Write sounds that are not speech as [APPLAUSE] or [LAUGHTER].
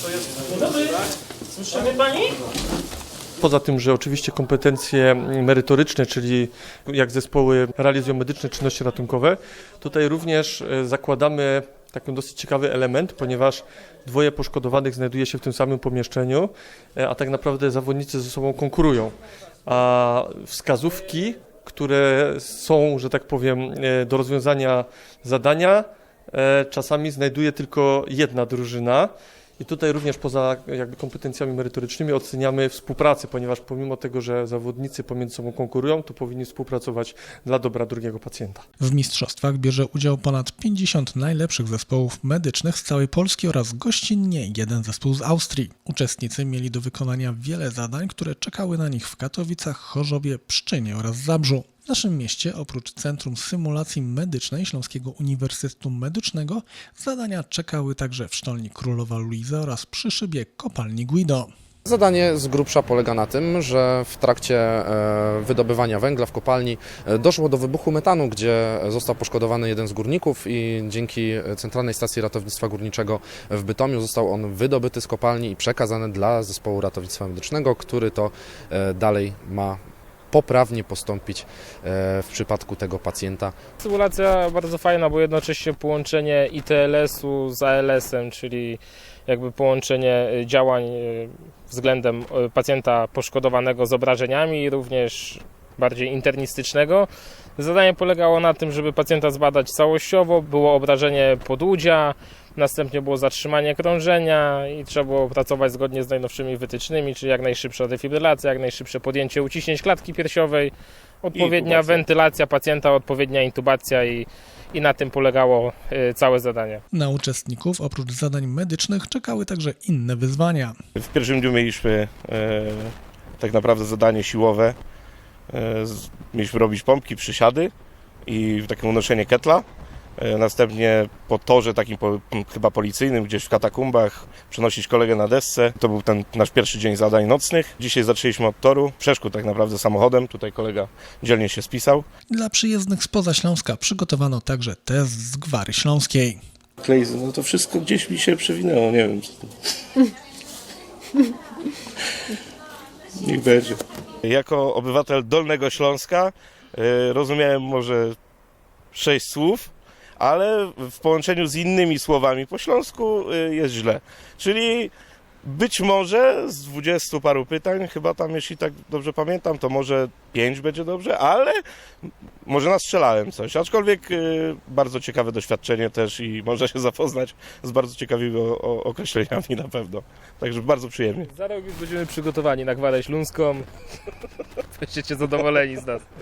Słyszymy pani? Poza tym, że oczywiście kompetencje merytoryczne, czyli jak zespoły realizują medyczne czynności ratunkowe, tutaj również e, zakładamy taki dosyć ciekawy element, ponieważ dwoje poszkodowanych znajduje się w tym samym pomieszczeniu, e, a tak naprawdę zawodnicy ze sobą konkurują. A wskazówki, które są, że tak powiem, e, do rozwiązania zadania, czasami znajduje tylko jedna drużyna. I tutaj również poza jakby kompetencjami merytorycznymi oceniamy współpracę, ponieważ pomimo tego, że zawodnicy pomiędzy sobą konkurują, to powinni współpracować dla dobra drugiego pacjenta. W mistrzostwach bierze udział ponad 50 najlepszych zespołów medycznych z całej Polski oraz gościnnie jeden zespół z Austrii. Uczestnicy mieli do wykonania wiele zadań, które czekały na nich w Katowicach, Chorzowie, Pszczynie oraz Zabrzu. W naszym mieście, oprócz Centrum Symulacji Medycznej Śląskiego Uniwersytetu Medycznego, zadania czekały także w Sztolni Królowa Luiza oraz przy szybie Kopalni Guido. Zadanie z grubsza polega na tym, że w trakcie e, wydobywania węgla w kopalni e, doszło do wybuchu metanu, gdzie został poszkodowany jeden z górników i dzięki Centralnej Stacji Ratownictwa Górniczego w Bytomiu został on wydobyty z kopalni i przekazany dla zespołu ratownictwa medycznego, który to e, dalej ma poprawnie postąpić e, w przypadku tego pacjenta. Symulacja bardzo fajna, bo jednocześnie połączenie ITLS-u z ALS-em, czyli jakby połączenie y, działań y, względem pacjenta poszkodowanego z obrażeniami i również bardziej internistycznego. Zadanie polegało na tym, żeby pacjenta zbadać całościowo, było obrażenie podłudzia, następnie było zatrzymanie krążenia i trzeba było pracować zgodnie z najnowszymi wytycznymi, czyli jak najszybsza defibrylacja, jak najszybsze podjęcie uciśnięć klatki piersiowej, odpowiednia intubacja. wentylacja pacjenta, odpowiednia intubacja i, i na tym polegało y, całe zadanie. Na uczestników oprócz zadań medycznych czekały także inne wyzwania. W pierwszym dniu mieliśmy e, tak naprawdę zadanie siłowe. E, mieliśmy robić pompki, przysiady i takie unoszenie ketla. E, następnie po torze takim po, chyba policyjnym, gdzieś w katakumbach, przenosić kolegę na desce. To był ten nasz pierwszy dzień zadań nocnych. Dzisiaj zaczęliśmy od toru, przeszkód tak naprawdę samochodem. Tutaj kolega dzielnie się spisał. Dla przyjezdnych spoza Śląska przygotowano także test z Gwary Śląskiej. Klejzy, no to wszystko gdzieś mi się przewinęło, nie wiem. [LAUGHS] Niech będzie. Jako obywatel Dolnego Śląska y, rozumiałem może sześć słów, ale w połączeniu z innymi słowami po śląsku y, jest źle. Czyli być może z dwudziestu paru pytań, chyba tam, jeśli tak dobrze pamiętam, to może pięć będzie dobrze, ale może nastrzelałem coś. Aczkolwiek y, bardzo ciekawe doświadczenie też i można się zapoznać z bardzo ciekawymi o, o, określeniami na pewno. Także bardzo przyjemnie. Za rok już będziemy przygotowani na gwarę śląską. [LAUGHS] Będziecie zadowoleni z nas.